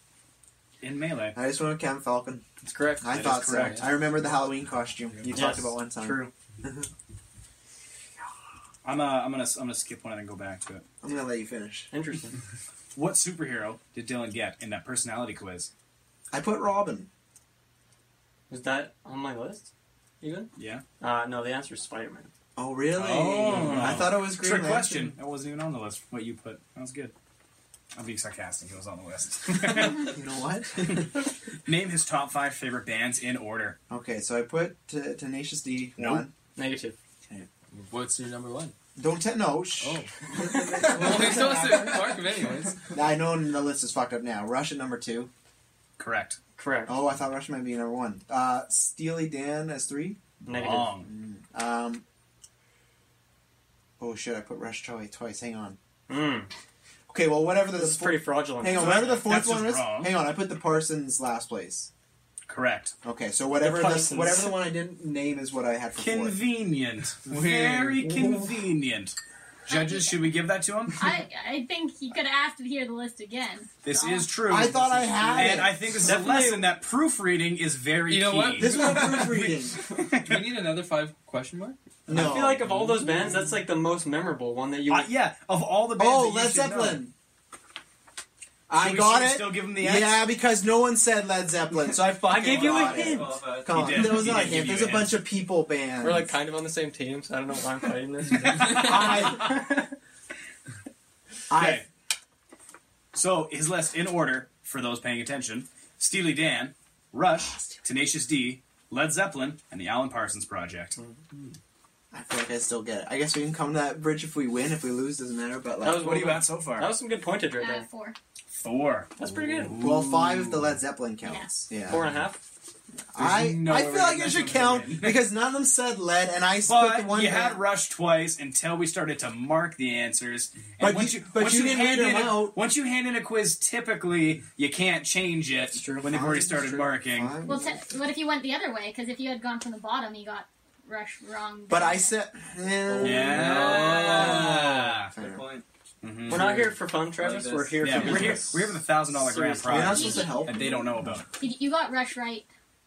in Melee? I just went with Cam Falcon. That's correct. I That thought is correct. so. I remember the Halloween costume you Yes, talked about one time. true. I'm, uh, I'm gonna I'm gonna skip one and then go back to it. I'm gonna let you finish. Interesting. What superhero did Dylan get in that personality quiz? I put Robin. Was that on my list? Even? Yeah. Uh, no, the answer is Spider Man. Oh really? Oh. I thought it was Green Trick Lantern. question. That wasn't even on the list. What you put? That was good. I'm being sarcastic. It was on the list. You know what? Name his top five favorite bands in order. okay, so I put t- Tenacious D Nope. one. Negative. What's your number one? Don't te- no. Shh. well, he's supposed to mark him anyways. I know the list is fucked up now. Rush at number two. Correct. Correct. Oh, I thought Rush might be number one. Uh, Steely Dan as three. Negative. Wrong. Um, oh shit! I put Rush Charlie twice. Hang on. Mm. Okay, well, whatever the This is pretty fraudulent. hang on, whatever the That's fourth just one is. wrong. Hang on, I put the Parsons last place. Correct. Okay, so whatever the Parsons. whatever the one I didn't name is what I had for fourth. Convenient. Very convenient. Judges, should we give that to him? I, I think you could have asked to hear the list again. This So- is true. I thought I had and it. I think this is Definitely- a lesson that proofreading is very You know key. what? This was proofreading. Do we need another five question mark? No. I feel like of all those bands, that's like the most memorable one that you. Uh, yeah, of all the bands oh, that you Led should know. Zeppelin. Should I we- got should we it. still give him the X? yeah, because no one said Led Zeppelin, so I I fucking gave you a got it. hint. Come on, He did. there was He not a did give hint. you There's a a bunch of people bands. We're like kind of on the same team, so I don't know why I'm fighting this. I, I Okay. So his list in order for those paying attention: Steely Dan, Oh, Rush, Tenacious D, Led Zeppelin, and the Alan Parsons Hmm. Project. I feel like I still get it. I guess we can come to that bridge if we win. If we lose, doesn't matter. But like, That was What are you at so far? That was some good pointage right Uh, there. four. Four. That's pretty good. well, five if the Led Zeppelin counts. Yeah, Four and a half. I There's no I way feel we're like gonna it should win. count because none of them said lead, and I put But the one. you band- had Rush twice until we started to mark the answers. And But once you- you, but once you didn't hand read 'em in a- out. Once you hand in a quiz, typically you can't change it true. when they've already Fine, started true, marking. fine. Well, te- what if you went the other way? Because if you had gone from the bottom, you got Rush wrong. but I said, eh, Oh, Yeah. Fair. point. We're not here for fun, Travis. Like this. We're here Mm-hmm. Yeah, for we're here. business. We're here for the thousand dollar grand Seriously. You're prize. not supposed to help that they don't know about. You, you got Rush right.